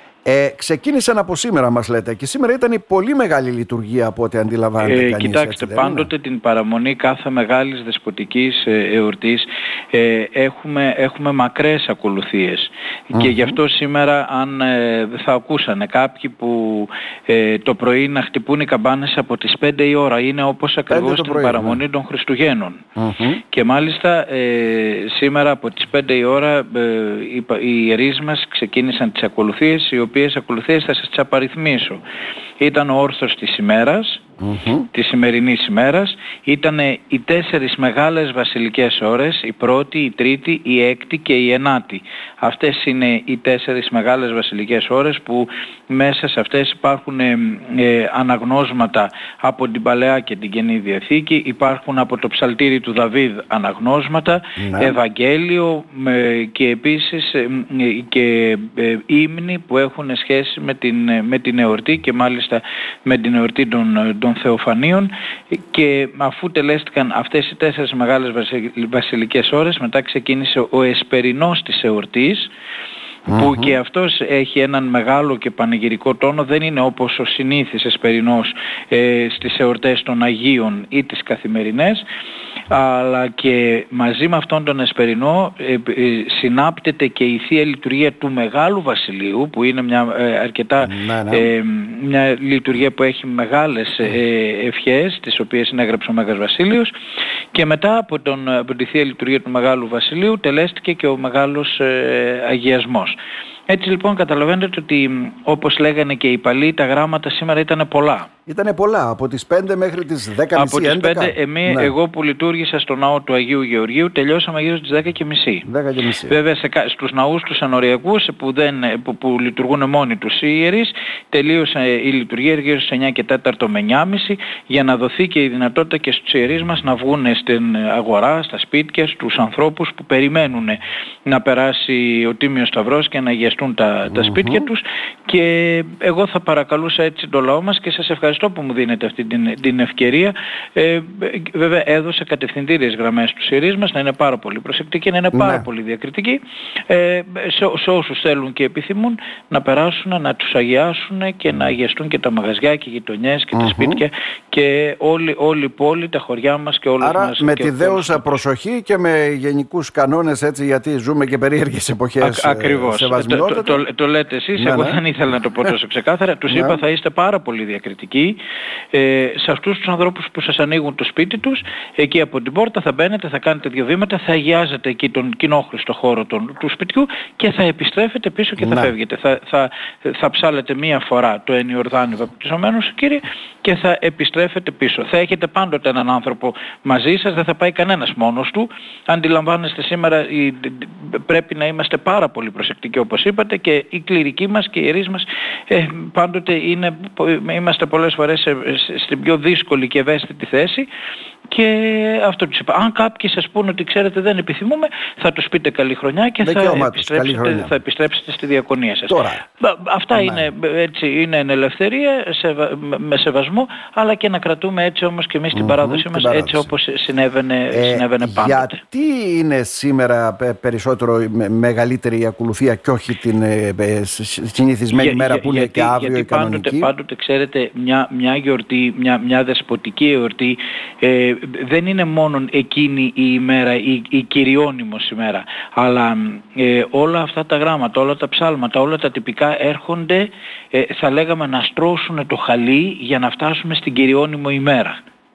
Ε, ξεκίνησαν από σήμερα μας λέτε και σήμερα ήταν η πολύ μεγάλη λειτουργία από ό,τι αντιλαμβάνεται Ε, κανείς. κοιτάξτε, έτσι δεν είναι; πάντοτε την παραμονή κάθε μεγάλης δεσποτικής ε, εορτής ε, έχουμε, έχουμε μακρές ακολουθίες. Και γι' αυτό σήμερα αν ε, θα ακούσανε κάποιοι που ε, το πρωί να χτυπούν οι καμπάνες από τις 5 η ώρα είναι όπως ακριβώς το την πρωί, ναι. παραμονή των Χριστουγέννων. Μμμ. Και μάλιστα ε, σήμερα από τις 5 η ώρα ε, οι, πα- οι ιερείς μας ξεκίνησαν τις ακολουθίες, οι οποίες ακολουθίες θα σας τις απαριθμίσω. Ήταν ο όρθος της ημέρας, Μμμ. της σημερινής ημέρας ήταν οι τέσσερις μεγάλες βασιλικές ώρες, η πρώτη, η τρίτη, η έκτη και η ενάτη. Αυτές είναι οι τέσσερις μεγάλες βασιλικές ώρες που μέσα σε αυτές υπάρχουν ε, ε, αναγνώσματα από την Παλαιά και την Καινή Διαθήκη, υπάρχουν από το ψαλτήρι του Δαβίδ αναγνώσματα, Ναι. Ευαγγέλιο ε, και επίσης ε, ε, και ε, ύμνοι που έχουν σχέση με την, ε, με την εορτή και μάλιστα με την εορτή των, ε, των Θεοφανίων και αφού τελέστηκαν αυτές οι τέσσερις μεγάλες βασι- βασιλικές ώρες μετά ξεκίνησε ο εσπερινός της εορτής που και αυτός έχει έναν μεγάλο και πανηγυρικό τόνο δεν είναι όπως ο συνήθις εσπερινός ε, στις εορτές των Αγίων ή τις καθημερινές αλλά και μαζί με αυτόν τον εσπερινό ε, ε, συνάπτεται και η Θεία Λειτουργία του Μεγάλου Βασιλείου που είναι μια ε, αρκετά Ναι, ναι. ε, μια λειτουργία που έχει μεγάλες ε, ευχές τις οποίες συνέγραψε ο Μέγας Βασίλειος και μετά από, τον, από τη Θεία Λειτουργία του Μεγάλου Βασιλείου τελέστηκε και ο Μεγάλος ε, Αγιασμός. Έτσι λοιπόν καταλαβαίνετε ότι μ, όπως λέγανε και οι παλιοί τα γράμματα σήμερα ήταν πολλά. Ήτανε πολλά, από τις 5 μέχρι τις 10 Από τις 5 11. εμεί, Ναι. εγώ που λειτουργήσα στο ναό του Αγίου Γεωργίου τελειώσαμε γύρω στις 10 και μισή. 10 και μισή. Βέβαια σε, κα- στους ναούς τους ανοριακούς που, δεν, που, που λειτουργούν μόνοι τους οι ιερείς τελείωσε η λειτουργία γύρω στις 9 και 4 με 9.30 για να δοθεί και η δυνατότητα και στους ιερείς μας να βγουν στην αγορά, στα σπίτια, στους ανθρώπους που περιμένουν να περάσει ο Τίμιος Σταυρός και να αγιαστούν τα, τα σπίτια τους και εγώ θα παρακαλούσα έτσι το λαό μας και σας ευχαριστώ που μου δίνετε αυτή την, την ευκαιρία. Ε, βέβαια έδωσε κατευθυντήριες γραμμές στους ιερείς μας να είναι πάρα πολύ προσεκτικοί, να είναι πάρα Ναι. πολύ διακριτικοί ε, σε, σε όσους θέλουν και επιθυμούν να περάσουν, να τους αγιάσουν και να αγιαστούν και τα μαγαζιά και οι γειτονιές και τα Μμμ. σπίτια και όλη, όλη η πόλη, τα χωριά μας και όλες Άρα μας. με και τη όλους δέουσα προσοχή και με γενικούς κανόνες έτσι γιατί ζούμε και περίεργες εποχές Α, ε, ακριβώς. Το, σεβασμιότατα. το, το, το λέτε εσείς, Ναι, εγώ ναι. δεν ήθελα να το πω τόσο ξεκάθαρα. Τους Ναι. είπα θα είστε πάρα πολύ διακριτικοί ε, σε αυτούς τους ανθρώπους που σας ανοίγουν το σπίτι τους. Εκεί από την πόρτα θα μπαίνετε, θα κάνετε δύο βήματα, θα αγιάζετε εκεί τον κοινόχρηστο χώρο των, του σπιτιού και θα επιστρέφετε πίσω και θα Ναι. φεύγετε. Θα, θα, θα ψάλετε μία φορά το εν Ιορδάνη βαπτιζομένος κύριε και θα επιστρέφετε πίσω. Θα έχετε πάντοτε έναν άνθρωπο μαζί σας, δεν θα πάει κανένας μόνος του. Αντιλαμβάνεστε σήμερα η- πρέπει να είμαστε πάρα πολύ προσεκτικοί όπως είπατε και οι κληρικοί μας και οι ιερείς μας ε, πάντοτε είναι, είμαστε πολλές φορές σε- σε- στην πιο δύσκολη και ευαίσθητη θέση και αυτό τους είπα. Αν κάποιοι σας πούνε ότι ξέρετε δεν επιθυμούμε θα τους πείτε καλή χρονιά και θα Δικαίωμά τους, καλή επιστρέψετε, χρονιά. θα επιστρέψετε στη διακονία σας. Τώρα. Βα- Αυτά Ναι. είναι, έτσι, είναι εν ελευθερία, σεβα- με σεβασμό, αλλά και να κρατούμε έτσι όμως και εμείς την Μμμ, παράδοσή την μας παράδοση. έτσι όπως συνέβαινε, Ε, συνέβαινε πάντοτε. γιατί είναι σήμερα πε- περισσότερο η με- μεγαλύτερη η ακολουθία και όχι την ε, ε, σ- συνηθισμένη Για- μέρα για- που είναι γιατί, και αύριο γιατί η κανονική; πάντοτε, πάντοτε ξέρετε μια, μια γιορτή, μια, μια δεσποτική εορτή ε, δεν είναι μόνο εκείνη η ημέρα, η, η κυριώνυμος ημέρα αλλά ε, όλα αυτά τα γράμματα, όλα τα ψάλματα, όλα τα τυπικά έρχονται ε, θα λέγαμε να στρώσουν το χαλί για να φτάσουμε στην κυριώνυμο ημέρα.